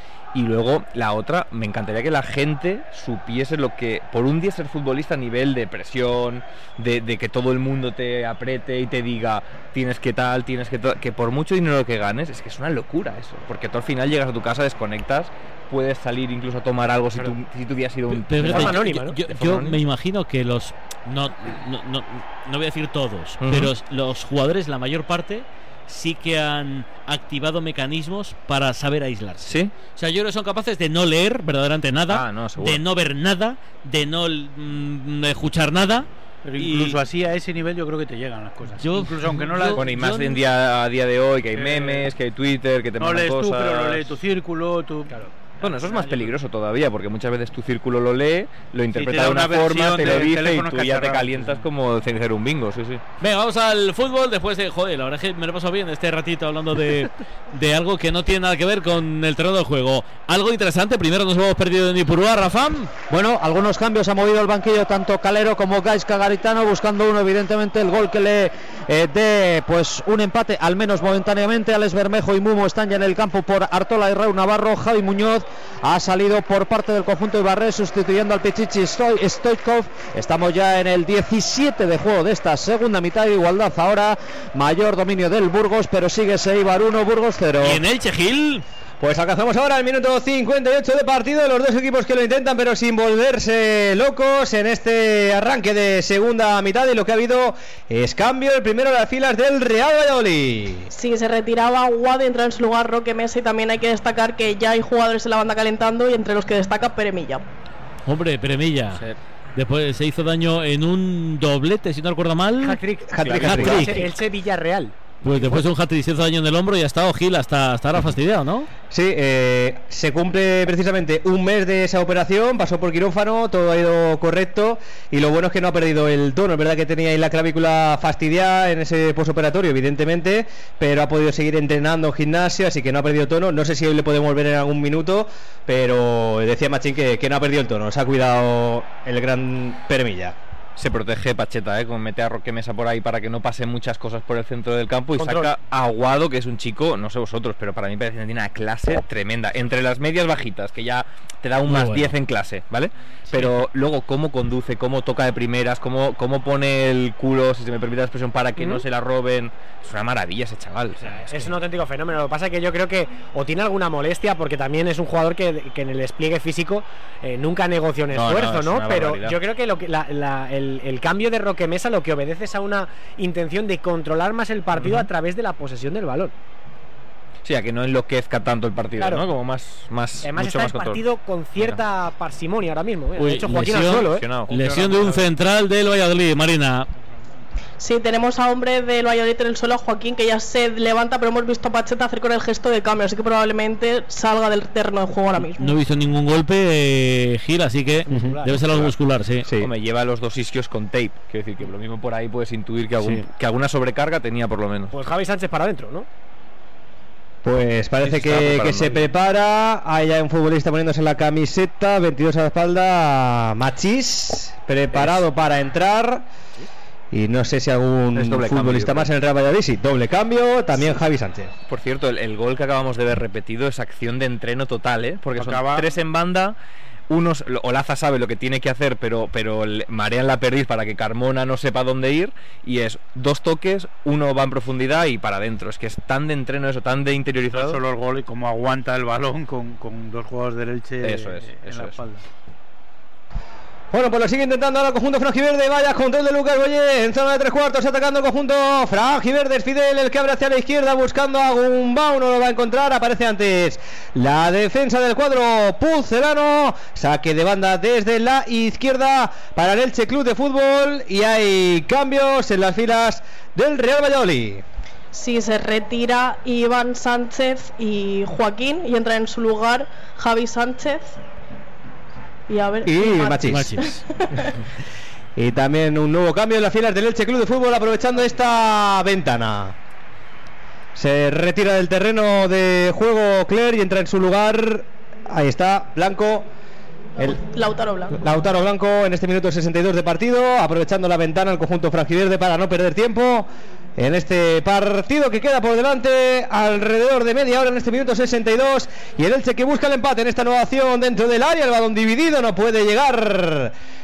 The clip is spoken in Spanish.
Y luego la otra, me encantaría que la gente supiese lo que, por un día ser futbolista a nivel de presión, de, de que todo el mundo te apriete y te diga, tienes que tal, tienes que tal, que por mucho dinero que ganes, es que es una locura eso. Porque tú al final llegas a tu casa, desconectas, puedes salir incluso a tomar algo si tu, si tu día ha sido un... Pero de forma anónima, ¿no? yo- yo anónima. me imagino que los no, no, no, no voy a decir todos, pero los jugadores, la mayor parte, sí que han activado mecanismos para saber aislarse. ¿Sí? O sea, yo creo que son capaces de no leer verdaderamente nada, Ah, no, de no ver nada, de no mm, escuchar nada. Pero y- incluso así a ese nivel yo creo que te llegan las cosas. Yo- incluso aunque no yo- las Bueno, y más yo en día, a día de hoy, que hay memes, que hay Twitter, que te no mandan lees tú, pero lo lee tu círculo, tú. Bueno, eso es más peligroso todavía, porque muchas veces tu círculo lo lee, lo interpreta de una, una forma, te lo dice y tú ya te calientas como cenicero un bingo, sí, sí. Venga, vamos al fútbol después de. Joder, la verdad es que me lo he pasado bien este ratito hablando de, de algo que no tiene nada que ver con el terreno de juego. Algo interesante, primero nos hemos perdido en Ipurúa, Rafam. Bueno, algunos cambios ha movido el banquillo tanto Calero como Gaisca Garitano, buscando uno, evidentemente, el gol que le eh, dé pues un empate, al menos momentáneamente. Alex Bermejo y Mumo están ya en el campo por Artola y Raúl Navarro. Javi Muñoz ha salido por parte del conjunto Ibarrés, sustituyendo al Pichichi Stoi- Stoichkov. Estamos ya en el 17 de juego de esta segunda mitad. Igualdad ahora, mayor dominio del Burgos, pero sigue Seibar 1, Burgos 0. Y en el Chegil. Pues alcanzamos ahora el minuto 58 de partido. Los dos equipos que lo intentan, pero sin volverse locos en este arranque de segunda mitad. Y lo que ha habido es cambio. El primero de las filas del Real Valladolid. Sí, se retiraba Guad, entra en su lugar Roque Mesa y también hay que destacar que ya hay jugadores en la banda calentando y entre los que destaca Peremilla. Hombre, Peremilla. Después se hizo daño en un doblete, si no recuerdo mal. Hat-trick. Hat-trick. El Elche Villarreal. Pues después de un hizo daño en el hombro y ha estado Gil hasta, hasta ahora fastidiado, ¿no? Sí, eh, se cumple precisamente un mes de esa operación, pasó por quirófano, todo ha ido correcto y lo bueno es que no ha perdido el tono, es verdad que tenía ahí la clavícula fastidiada en ese posoperatorio, evidentemente, pero ha podido seguir entrenando en gimnasio, así que no ha perdido tono, no sé si hoy le podemos ver en algún minuto, pero decía Machín que, que no ha perdido el tono, se ha cuidado el gran Permilla. Se protege Pacheta, ¿eh? Como mete a Roque Mesa por ahí para que no pasen muchas cosas por el centro del campo y Control. saca a Aguado, que es un chico, no sé vosotros, pero para mí parece que tiene una clase tremenda. Entre las medias bajitas, que ya te da un Muy más bueno. 10 en clase, ¿vale? Pero luego cómo conduce, cómo toca de primeras, cómo, cómo pone el culo, si se me permite la expresión, para que no se la roben. Es una maravilla ese chaval. o sea, Es un auténtico fenómeno. Lo que pasa es que yo creo que o tiene alguna molestia, porque también es un jugador que, que en el despliegue físico eh, nunca negocia un No, no, esfuerzo, es ¿no? Pero barbaridad. yo creo que, lo que la- la- el, el cambio de Roque Mesa lo que obedece es a una intención de controlar más el partido a través de la posesión del balón. Sí, a que no enloquezca tanto el partido, Claro. ¿no? Como más, más Además mucho está más el control. partido con cierta parsimonia ahora mismo. Mira, Uy, de hecho, Joaquín lesión- suelo, ¿eh? Lesión de un central del Valladolid, Marina. Sí, tenemos a hombre del Valladolid en el suelo, a Joaquín, que ya se levanta, pero hemos visto a Pacheta hacer con el gesto de cambio, así que probablemente salga del terreno de juego ahora mismo. No he visto ningún golpe, eh, Gil, así que debe ser algo muscular, sí. Hombre, lleva los dos isquios con tape. Quiero decir que lo mismo por ahí puedes intuir que, algún- Sí. que alguna sobrecarga tenía por lo menos. Pues Javi Sánchez para adentro, ¿no? Pues parece Sí, que, se prepara. Hay ya un futbolista poniéndose la camiseta, 22 a la espalda. Machís, preparado para entrar. Y no sé si algún cambio, futbolista yo más en el Real Valladolid. Sí, doble cambio. También Javi Sánchez. Por cierto, el, el gol que acabamos de ver repetido es acción de entreno total, ¿eh? Porque son Acaba- tres en banda. Unos, Olaza sabe lo que tiene que hacer, pero, pero marean la perdiz para que Carmona no sepa dónde ir. Y es dos toques, uno va en profundidad y para adentro. Es que es tan de entreno eso, tan de No interiorizado. solo el gol y cómo aguanta el balón con, con dos jugadores del Elche Eso es, en eso la es. Bueno, pues lo sigue intentando ahora el conjunto Frangiverde. Vaya control de Lucas Boye en zona de tres cuartos, atacando el conjunto Frangiverde. Es Fidel el que abre hacia la izquierda buscando a Gumbau. No lo va a encontrar. Aparece antes la defensa del cuadro Pulcelano. Saque de banda desde la izquierda para el Elche Club de Fútbol. Y hay cambios en las filas del Real Valladolid. Sí, se retira Iván Sánchez y Joaquín y entra en su lugar Javi Sánchez. Y a ver. Y Machis. Machis. Y también un nuevo cambio en las filas del Elche Club de Fútbol aprovechando esta ventana. Se retira del terreno de juego Cler y entra en su lugar. Ahí está, Blanco. El Lautaro Blanco. Lautaro Blanco en este minuto 62 de partido, aprovechando la ventana el conjunto franjiverde para no perder tiempo. En este partido que queda por delante, alrededor de media hora en este minuto 62. Y el Elche que busca el empate en esta nueva acción dentro del área. El balón dividido no puede llegar